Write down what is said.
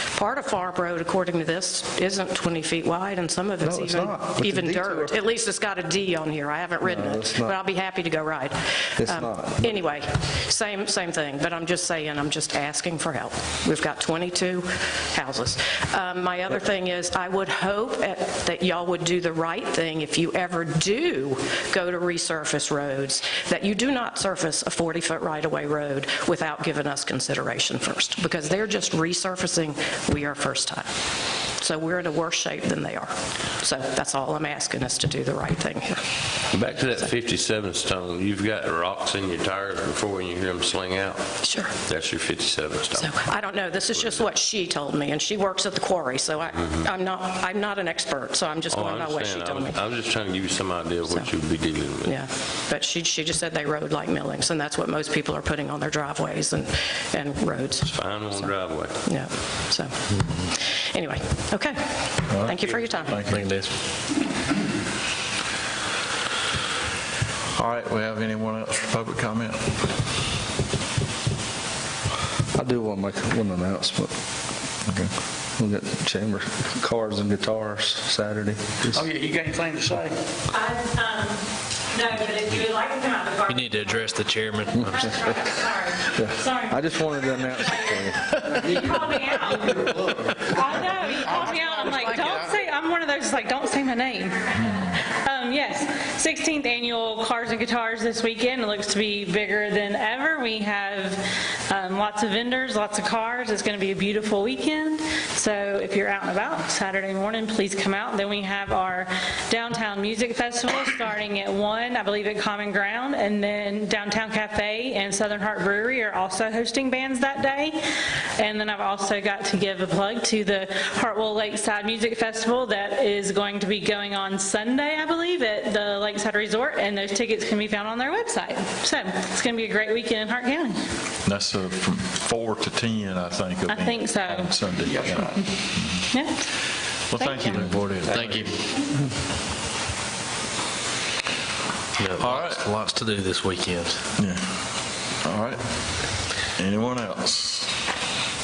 Part of Farm Road, according to this, isn't 20 feet wide, and some of it's No, it's even, not, but the even dirt. detour- At least it's got a D on here, I haven't ridden No, it, it's not. but I'll be happy to go ride. It's Um, not. Anyway, same, same thing, but I'm just saying, I'm just asking for help. We've got 22 houses. Um, My other thing is, I would hope at- that y'all would do the right thing if you ever do go to resurface roads, that you do not surface a 40-foot right-of-way road without giving us consideration first, because they're just resurfacing, we are first time. So we're in a worse shape than they are. So that's all I'm asking, is to do the right thing here. Back to that 57 stone, you've got rocks in your tires before you hear them sling out. Sure. That's your 57 So stone. I don't know, this is just what she told me, and she works at the quarry, so I, I'm not, I'm not an expert, so I'm just Mm-hmm. Oh, I going by what she understand. I told me. was- I was just trying to give you some idea of what So- you'd be dealing with. Yeah, but she, she just said they rode like millings, and that's what most people are putting on their driveways and, and roads. Fine on driveway. Yeah, so, Mm-hmm. anyway, okay. Thank you for your time. Thank you, Liz. All right, we have anyone else for public comment? I do want to make one announcement. Okay. We got chamber cars and guitars Saturday. Oh, yeah, you got anything to say? I, um, No, but if you would like to come out the You garden. need to address the chairman. That's right, Sorry, I sorry. just wanted to announce it for you. You called me out. I know, you called me out. I'm like, don't say, I'm one of those, like, don't say my name. Um, Yes, 16th Annual Cars and Guitars this weekend. It looks to be bigger than ever. We have um, lots of vendors, lots of cars. It's going to be a beautiful weekend. So if you're out and about Saturday morning, please come out. Then we have our Downtown Music Festival starting at 1, I believe at Common Ground. And then Downtown Cafe and Southern Heart Brewery are also hosting bands that day. And then I've also got to give a plug to the Hartwell Lakeside Music Festival that is going to be going on Sunday, I believe, at the Lakeside Resort, and those tickets can be found on their website. So it's going to be a great weekend in Hart County. That's uh, from 4 to 10, I think. I think so. On Sunday. yeah. Yeah. Well, Thank thank you. you. Looking forward to it. Thank you. No, All lots- right. Lots to do this weekend. Yeah. All right. Anyone else?